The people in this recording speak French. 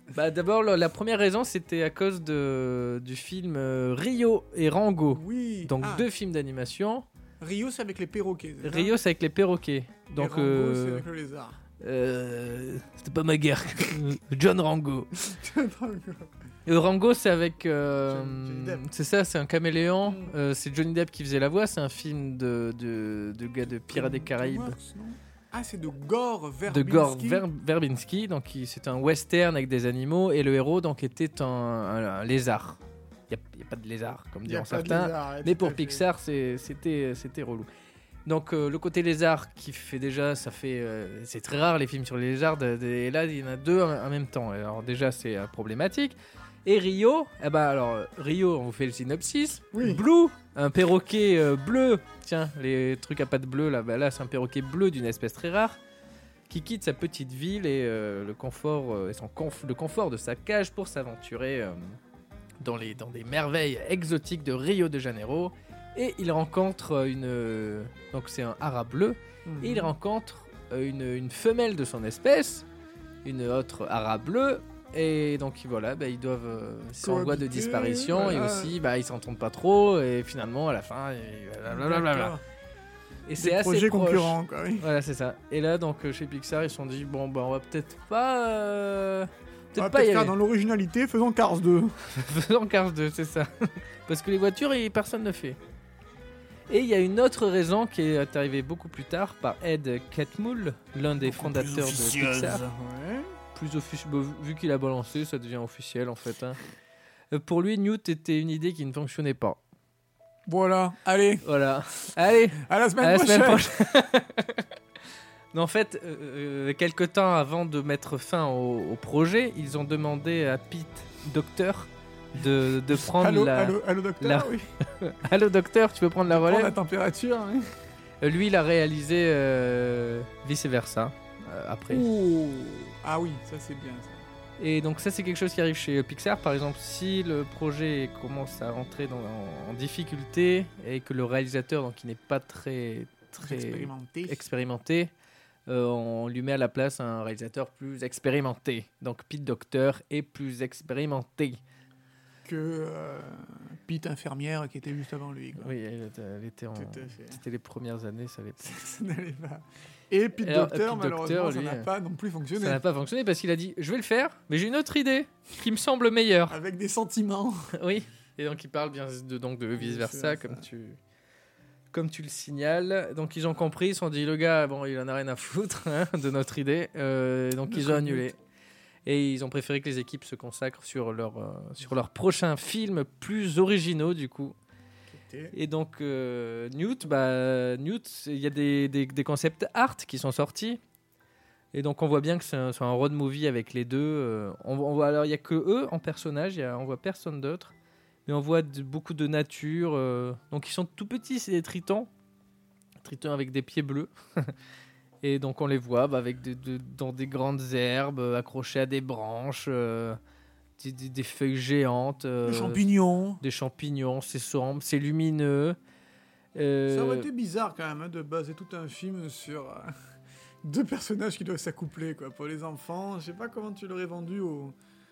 Bah d'abord la- la première raison c'était à cause de, du film euh, Rio et Rango. Oui. Oh. Donc Ah, deux films d'animation. Rio c'est avec les perroquets. c'est ça Rio c'est avec les perroquets. Et Donc Rambo, euh, c'est avec le lézard. Euh, c'était pas ma guerre. John Rango. Euh, Rango, c'est avec. euh, Johnny- Johnny Depp. c'est ça, c'est un caméléon. Mm. Euh, c'est Johnny Depp qui faisait la voix. C'est un film de, de, de gars de Pirates des Caraïbes. Dreamworks, non Ah, c'est de Gore Verbinski. de Gore Ver- Verbinski. Donc, qui- c'est un western avec des animaux et le héros donc était un, un- un lézard. Il n'y a, pas de lézard, comme diront certains. Mais pour Pixar, c'est- c'était c'était relou. Donc euh, le côté lézard qui fait déjà, ça fait, euh, c'est très rare les films sur les lézards. de- de- et là, il y en a deux en, en même temps. Alors déjà, c'est euh, problématique. Et Rio, eh ben alors euh, Rio, on vous fait le synopsis. Oui. Blue, un perroquet euh, bleu. Tiens, les trucs à pattes bleues là, bah là, c'est un perroquet bleu d'une espèce très rare qui quitte sa petite ville et euh, le confort euh, et son conf- le confort de sa cage pour s'aventurer euh, dans les dans des merveilles exotiques de Rio de Janeiro et il rencontre euh, une euh, donc c'est un hara bleu et il rencontre euh, une, une femelle de son espèce une autre hara bleu et donc voilà bah, ils doivent euh, ils sont en voie de Cohabiter, disparition et voilà. aussi bah ils s'entendent pas trop et finalement à la fin et blablabla. et c'est assez projet proche. concurrent, quoi. Oui. Voilà, c'est ça. Et là, donc, euh, chez Pixar, ils se sont dit, bon, bah, on va peut-être pas. euh, On Peut-être va pas peut-être y faire aller. dans l'originalité, faisons Cars 2. Faisons Cars 2, c'est ça. Parce que les voitures, et personne ne fait. Et il y a une autre raison qui est arrivée beaucoup plus tard par Ed Catmull, l'un des fondateurs de Pixar. Ouais. Plus offici- bah, vu- vu qu'il a balancé, ça devient officiel en fait. hein. Euh, Pour lui, Newt était une idée qui ne fonctionnait pas. Voilà, allez, Voilà. Allez, à la semaine À la prochaine. semaine prochaine. Mais en fait, euh, euh, quelque temps avant de mettre fin au, au projet, ils ont demandé à Pete Docteur de, de prendre Allô, la. allô, allô, docteur, la- oui. Allô, Docteur, tu peux prendre la Prends relève la température. hein. Euh, Lui, il a réalisé euh, vice versa euh, après. Ouh. Ah oui, ça c'est bien. ça. Et donc ça c'est quelque chose qui arrive chez euh, Pixar. Par exemple, si le projet commence à rentrer dans- en, en difficulté et que le réalisateur, donc qui n'est pas très très Expérimenté. expérimenté, euh, on lui met à la place un réalisateur plus expérimenté. Donc Pete Docteur est plus expérimenté. que euh, Pete infirmière qui était juste avant lui. Quoi. Oui, elle, était- elle était en... Tout à fait. C'était les premières années, ça allait- ça n'allait pas. Et Pete Alors, Pete Docteur, Docter, malheureusement, lui, ça n'a euh, pas non plus ça fonctionné. n'a pas fonctionné parce qu'il a dit je vais le faire, mais j'ai une autre idée qui me semble meilleure. Avec des sentiments. oui. Et donc il parle bien de donc de vice versa Vice-versa. comme tu comme tu le signales. Donc ils ont compris, ils se sont dit le gars bon il en a rien à foutre hein, de notre idée, Euh, donc De ils ont notre annulé. Et ils ont préféré que les équipes se consacrent sur leur euh, sur leurs prochains films plus originaux du coup. Et donc euh, Newt, bah Newt, c'est- il y a des, des, des concepts art qui sont sortis. Et donc on voit bien que c'est un, c'est un road movie avec les deux. euh, on, on voit alors il y a que eux en personnage, il y a, on voit personne d'autre. Mais on voit de- beaucoup de nature. euh, donc ils sont tout petits, c'est des tritons, tritons avec des pieds bleus. Et donc on les voit bah, avec des- de- dans des grandes herbes, euh, accrochés à des branches, euh, des, des- des feuilles géantes. Le euh, champignon. des champignons, c'est sombre, c'est lumineux. Euh, Ça aurait été bizarre quand même hein, de baser tout un film sur euh, deux personnages qui doivent s'accoupler quoi. Pour les enfants, je sais pas comment tu l'aurais vendu aux,